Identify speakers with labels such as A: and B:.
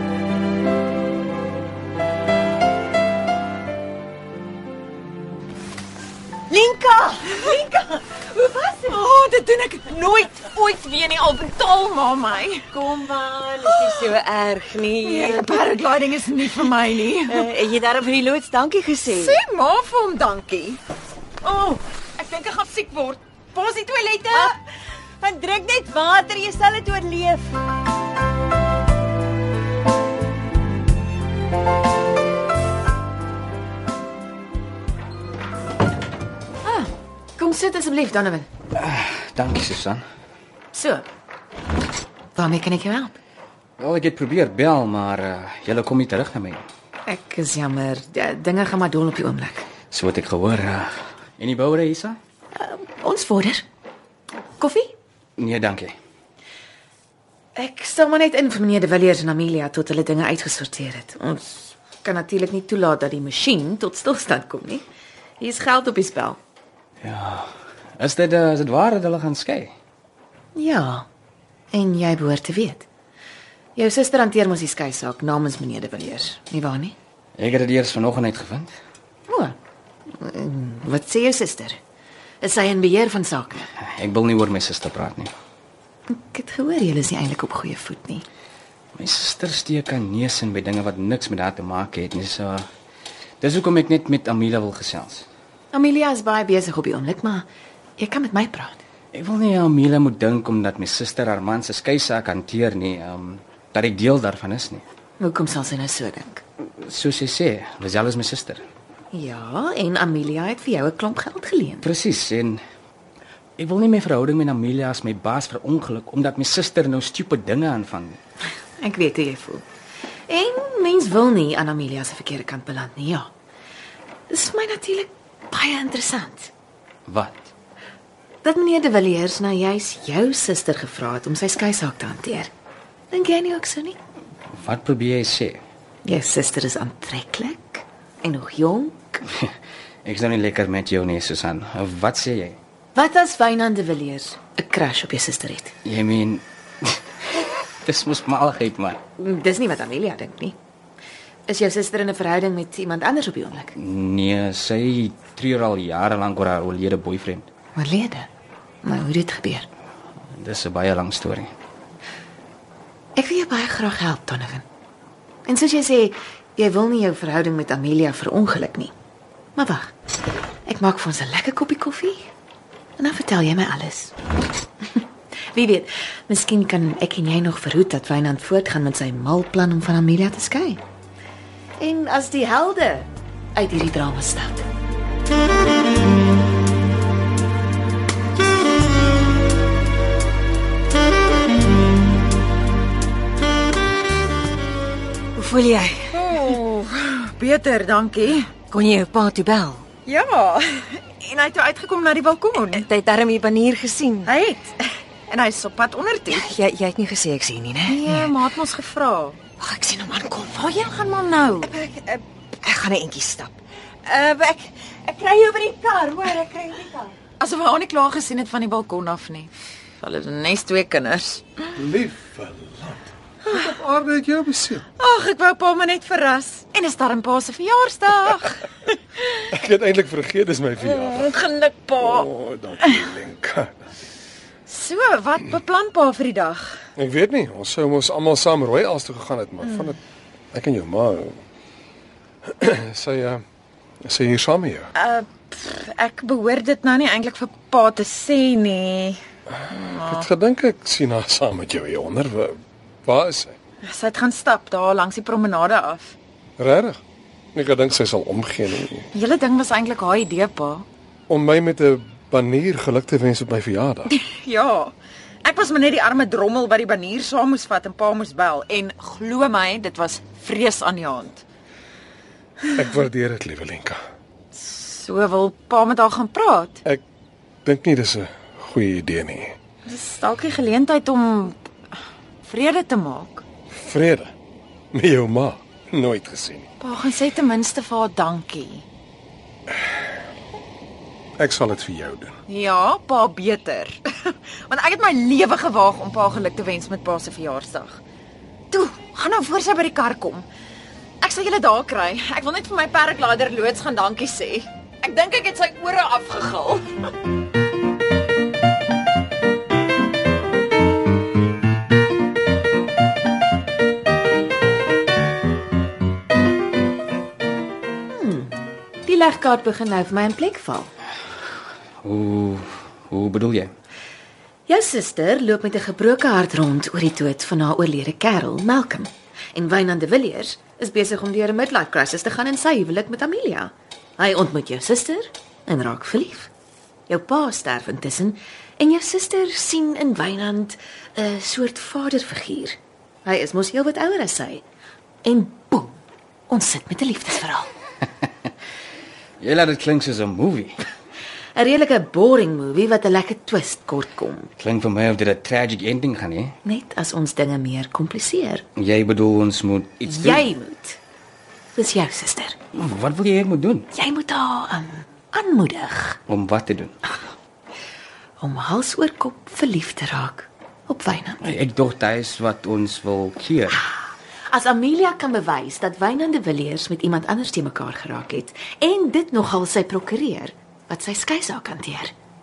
A: Linka! Linka! Hoe was dit? Oh, dit doen ek nooit ooit weer nie al betaal ma my.
B: Kom maar, dit is so erg nie.
A: Nee, paragliding is nie vir my nie.
B: Eh, het jy daarop vir die loods dankie gesê?
A: Sê ma vir hom dankie. O, oh, ek dink ek gaan siek word. Waar is die toilette?
B: Ah, Gaan drink net water, jy sal dit oorleef.
C: Ah, Kom sit asseblief, Donovan.
D: Dankie Susan.
C: So. Waarmee kan ek jou help?
D: Wel ek het probeer bel, maar uh, jy kom nie terug na my nie.
C: Ek is jammer, ja, dinge gaan maar dol op die oomblik.
D: So het ek gehoor. Uh, en die bouer hiersa?
C: Ons vorder. Koffie?
D: Nee, dankie.
C: Ek stel maar net in vir meneer De Villiers en Amelia tot hulle dinge uitgesorteer het. Ons kan natuurlik nie toelaat dat die masjien tot stilstand kom nie. Hier is geld op die spel.
D: Is dit uh, is dit waar dat hulle gaan skei?
C: Ja. En jy behoort te weet. Jou suster hanteer mos die skei saak namens meneer De Villiers, nie waar nie?
D: Ek het dit eers vanoggend uitgevind.
C: O. en Wat sê jou suster? Is sy in beheer van sake?
D: Ek wil nie oor my suster praat nie.
C: Ek het gehoor julle is nie eintlik op goeie voet nie.
D: My suster steek aan neus in by dinge wat niks met haar te maak het nie. So dis hoekom ek net met Amila wil gesels.
C: Amelia is baie besig op die oomblik, maar jy kan met my praat.
D: Ek wil nie Amila moet dink omdat my suster haar man se skei saak hanteer nie, um, dat ek deel daarvan is nie.
C: Hoekom sal sy nou so dink?
D: Soos sy sê, Lisel is my suster.
C: Ja, en Amelia het vir jou 'n klomp geld geleen.
D: Presies en ek wil nie my verhouding met Amelia as my baas verongeluk omdat my suster nou stupid dinge aanvang nie.
C: Ek weet hoe jy voel. En mens wil nie aan Amelia se verkeerde kant beland nie, ja. Dis vir my natuurlik baie interessant
D: Wat?
C: dat meneer De Villiers nou juis jou suster gevra het om sy skei saak te hanteer. Dink jy nie ook so nie?
D: Wat probeer jy sê?
C: Jou suster is aantreklik en nog jonk.
D: Ek's nou nie lekker met jou nie, Susan. Wat sê jy?
C: Wat as Wynand de Villiers 'n crush op jou suster het?
D: Jy meen Dis mos malheid man.
C: Mm, Dis nie wat Amelia dink nie. Is jou suster in 'n verhouding met iemand anders op die oomblik?
D: Nee, sy treur al jare lank oor haar oorlede boyfriend.
C: Oorlede. Maar hoe dit gebeur?
D: Dis 'n baie lang storie.
C: Ek wil jou baie graag help, Donovan. En soos jy sê, jy wil nie jou verhouding met Amelia verongeluk nie. Maar wag. Ek maak vir ons 'n lekker koppie koffie. En dan vertel jy my alles. Wie weet, miskien kan ek en jy nog verhoed dat Wynand voortgaan met sy mal plan om van Amelia te skei. En as die helde uit hierdie drama stap.
B: Hoe voel jy?
A: Oh, beter, dankie.
B: Kon jy jou pa toe bel?
A: Ja. En hy het toe uitgekom na die balkon.
B: Het hy darm hier banier gesien?
A: Hy het. En hy is op pad onder toe.
B: Jy jy het nie gesê ek sien nie, né?
A: Nee, ma het ons gevra.
B: Wag, ek sien hom aankom. Waarheen gaan maar nou?
A: Ek eh,
B: Ek gaan 'n entjie stap. Uh ek ek kry jou by die kar, hoor, ek kry jou by die kar.
A: asof hy haar nie klaar gesien het van die balkon af nie. Hulle het nes twee kinders.
E: Lieve land. Wat op aarde het jou beseer?
A: Ag, ek wou pa maar net verras. En is darm pa se verjaarsdag.
E: Ek het eintlik vergeet dis my verjaardag.
A: Ongeluk
C: Ja.
A: pa.
E: O, oh, dankie Lenka.
A: So, wat beplan pa vir die dag?
E: Ek weet nie, ons sou mos almal saam rooi as toe gegaan het, maar van dit ek en jou ma sê ja, sê hier saam hier.
A: Uh pff, ek behoort dit nou nie eintlik vir pa te sê nie.
E: Ek het gedink ek sien haar saam met jou hier onder. Wa- Waar is sy?
A: Sy het gaan stap daar langs die promenade af.
E: Regtig? Ek het gedink sy sal omgee nie.
A: Die hele ding was eintlik haar idee pa.
E: Om my met 'n banier geluk te wens op my verjaardag.
A: Ja. Ek was maar net die arme drommel by die banier saam moes vat en pa moes bel en glo my, dit was vrees aan die hand.
E: Ek waardeer dit, liewe Lenka.
A: So wil pa met haar gaan praat.
E: Ek dink nie dis 'n goeie idee nie.
A: Dis dalk die geleentheid om vrede te maak.
E: Vrede met jou ma. Nooit gesien nie.
A: Pa gaan sê ten minste vir haar dankie.
E: Ek sal dit vir jou doen.
A: Ja, pa beter. Want ek het my lewe gewaag om pa geluk te wens met pa se verjaarsdag. Toe, gaan nou voor sy by die kar kom. Ek sal julle daar kry. Ek wil net vir my perklader loods gaan dankie sê. Ek dink ek het sy ore afgegil.
C: Hmm, Die legkaart begin nou vir my in plek val.
D: Hoe hoe bedoel jy?
C: Jou suster loop met 'n gebroke hart rond oor die dood van haar oorlede kerel, Malcolm. En Wynand de Villiers is besig om deur 'n midlife crisis te gaan in sy huwelik met Amelia. Hy ontmoet jou suster en raak verlief. Jou pa sterf intussen en jou suster sien in Wynand 'n soort vaderfiguur. Hy is mos heelwat ouer as sy. En boem, ons sit met 'n liefdesverhaal.
D: Jy laat dit klink soos 'n movie.
C: 'n Redelike boring movie wat 'n lekker twist kort kom,
D: Klink vir my of dit 'n tragic ending gaan hê.
C: net as ons dinge meer kompliseer.
D: Jy bedoel ons moet iets doen.
C: Jy moet. Dis jou suster.
D: Wat wil jy ek moet doen?
C: Jy moet haar um, aanmoedig
D: Om wat te doen?
C: om hals oor kop verlief te raak op Wynand.
D: Ek dink dit is wat ons wil keer.
C: As Amelia kan bewys dat Wynand de Villiers met iemand anders te mekaar geraak het en dit nogal sy prokureer wat sy skeisaak hanteer,